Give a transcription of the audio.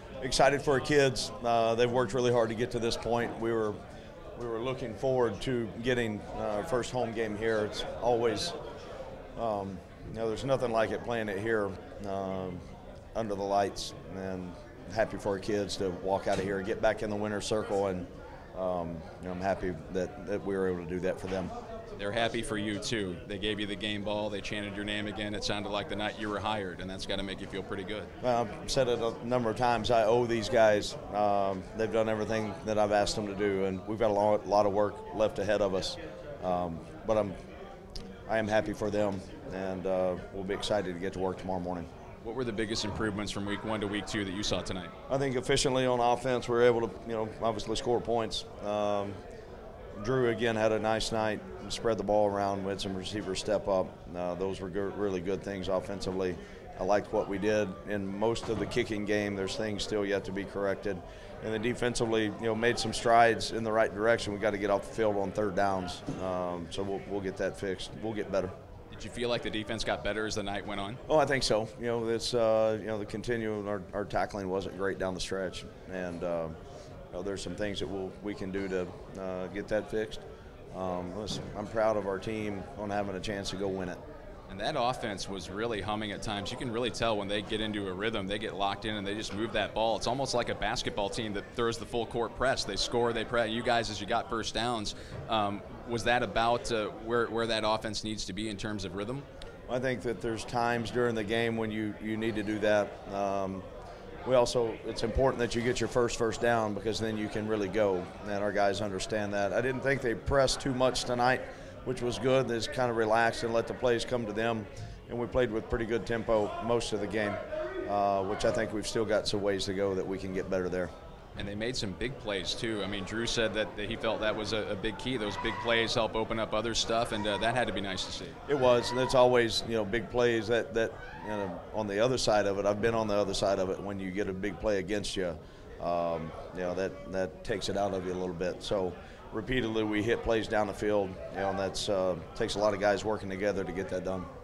Excited for our kids. Uh, they've worked really hard to get to this point. We were we were looking forward to getting uh, our first home game here. It's always, um, you know, there's nothing like it playing it here um, under the lights, and happy for our kids to walk out of here and get back in the winner's circle. And um, you know, I'm happy that, that we were able to do that for them. They're happy for you too. They gave you the game ball. They chanted your name again. It sounded like the night you were hired, and that's got to make you feel pretty good. Well, I've said it a number of times. I owe these guys. Um, they've done everything that I've asked them to do, and we've got a lot, lot of work left ahead of us. Um, but I'm, I am happy for them, and uh, we'll be excited to get to work tomorrow morning. What were the biggest improvements from week one to week two that you saw tonight? I think efficiently on offense, we were able to, you know, obviously score points. Um, Drew again had a nice night, spread the ball around, had some receivers step up. Uh, those were good, really good things offensively. I liked what we did in most of the kicking game. There's things still yet to be corrected, and then defensively, you know, made some strides in the right direction. We got to get off the field on third downs, um, so we'll, we'll get that fixed. We'll get better. Did you feel like the defense got better as the night went on? Oh, I think so. You know, it's uh, you know the continuum. Our, our tackling wasn't great down the stretch, and. Uh, you know, there's some things that we'll, we can do to uh, get that fixed. Um, listen, I'm proud of our team on having a chance to go win it. And that offense was really humming at times. You can really tell when they get into a rhythm, they get locked in and they just move that ball. It's almost like a basketball team that throws the full court press. They score, they press. You guys, as you got first downs, um, was that about uh, where, where that offense needs to be in terms of rhythm? I think that there's times during the game when you, you need to do that. Um, we also it's important that you get your first first down because then you can really go and our guys understand that i didn't think they pressed too much tonight which was good they just kind of relaxed and let the plays come to them and we played with pretty good tempo most of the game uh, which i think we've still got some ways to go that we can get better there and they made some big plays too. I mean, Drew said that, he felt that was a, a, big key. Those big plays help open up other stuff, and uh, that had to be nice to see. It was, and it's always you know big plays that that you know, on the other side of it. I've been on the other side of it when you get a big play against you. Um, you know that that takes it out of you a little bit. So repeatedly we hit plays down the field. You know, and that's uh, takes a lot of guys working together to get that done.